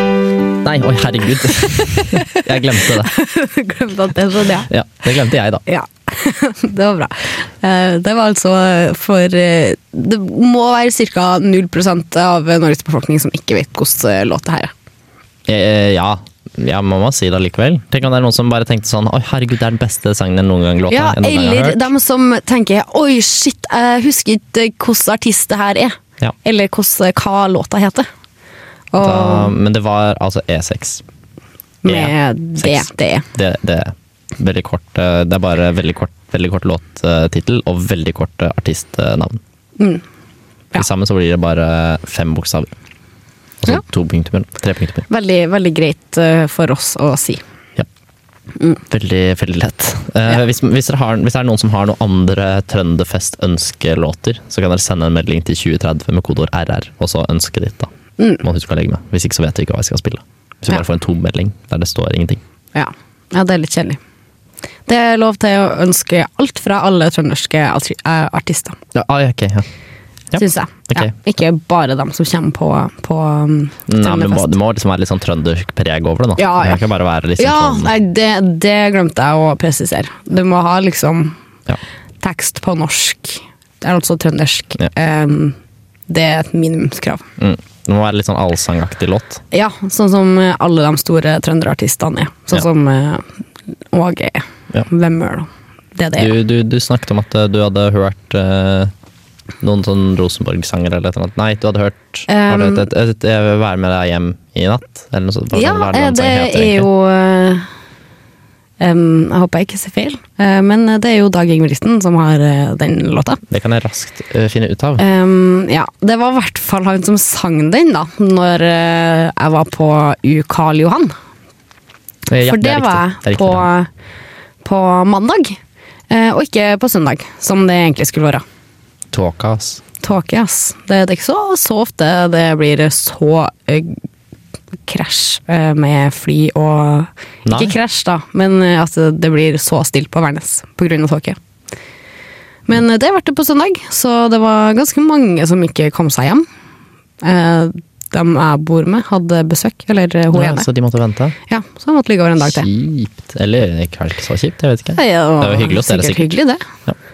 Nei, oi, herregud. Jeg glemte det. Glemte at det var det. Ja, det glemte jeg, da. Ja, det var bra. Eh, Det var altså for eh, Det må være ca. 0 av Norges befolkning som ikke vet hvordan låt det her er. Eh, ja. ja, må man si det allikevel. Tenk om det er noen som bare tenkte sånn Oi, herregud, det er den beste sangen jeg noen gang låta Ja, jeg noen gang har eller hørt. dem som tenker Oi, shit, jeg husker ikke hvilken artist det her er. Ja. Eller hvordan, hva låta heter. Og Da, men det var altså E6. med det seks. det er. Det, det er veldig kort. eh, Det er bare veldig kort, veldig kort låttittel og veldig kort eh, artistnavn. Mm. Ja. Til sammen så blir det bare fem bokstaver. Altså Ja. to punkter mellom. Tre punkter mellom. Veldig, veldig greit eh, for oss å si. Ja. Mm. Veldig, veldig lett. Eh, hvis, hvis, dere har, hvis det er noen som har noen andre Trønderfest-ønskelåter, så kan dere sende en melding til 2030 med kodeord RR, og så ønsket ditt. da. Må huske å legge med. Hvis ikke så vet vi ikke hva vi skal spille. Hvis vi Mm. Ja. bare får en tom melding der det står ingenting. Ja. ja, det er litt kjedelig. Det er lov til å ønske alt fra alle trønderske altri- eh, artister, Ja, ah, ja, ok, ja. Ja. syns jeg. Ok. Ja. Ikke bare dem som kommer på, på um, Nei, men det må, Trønderfest. det må liksom være litt sånn trøndersk preg over det. nå. Ja, ja. Det kan ikke bare være liksom Ja, sånn, nei, det, det glemte jeg å presisere. Du må ha liksom ja. tekst på norsk, det er altså trøndersk. Ja. Em, det er et minimumskrav. Mm. Det må være litt sånn allsangaktig låt. Ja, sånn som eh, alle de store trønderartistene er. Sånn Ja. som eh, Åge er. Ja. Vemmøl. Det er det. Du, du, du snakket om at eh, du hadde hørt eh, noen sånn Rosenborg-sanger eller et eller annet. Nei, du hadade hørt var det et, et, et, et, 'Jeg vil være med deg hjem i natt'? Eller noe sånt. Hva- Um, ja, hva eh, den det sangen heter er egentlig? jo eh, em, Jeg håper jeg ikke ser feil, eh, men det er jo Dag Ingebrigtsen som har eh, den låta. Det kan jeg raskt eh, finne ut av. Em, ja, det var i hvert fall han som sang den, da, når eh, jeg var på U. Karl Johan. Eh, ja, For det, er riktig. var Det er jeg riktig på, navn. på mandag, eh, og ikke på søndag, som det egentlig skulle være. Tåka, ass. Tåke, ass. Det, det er ikke så, så ofte det blir så eh, krasj eh, med fly og Nei. Ikke krasj, da, men eh, at det blir så stilt på Værnes pga. tåke. Men eh, det ble det på søndag, så det var ganske mange som ikke kom seg hjem. Eh, dem jeg bor med, hadde besøk, eller eh, hun Ja, ene. så de måtte vente? Ja, så jeg måtte ligge over en dag til. Kjipt. Eller kanskje ikke så kjipt, jeg vet ikke. Ja, ja, det var hyggelig hos dere, sikkert. sikkert. Hyggelig, det. Ja.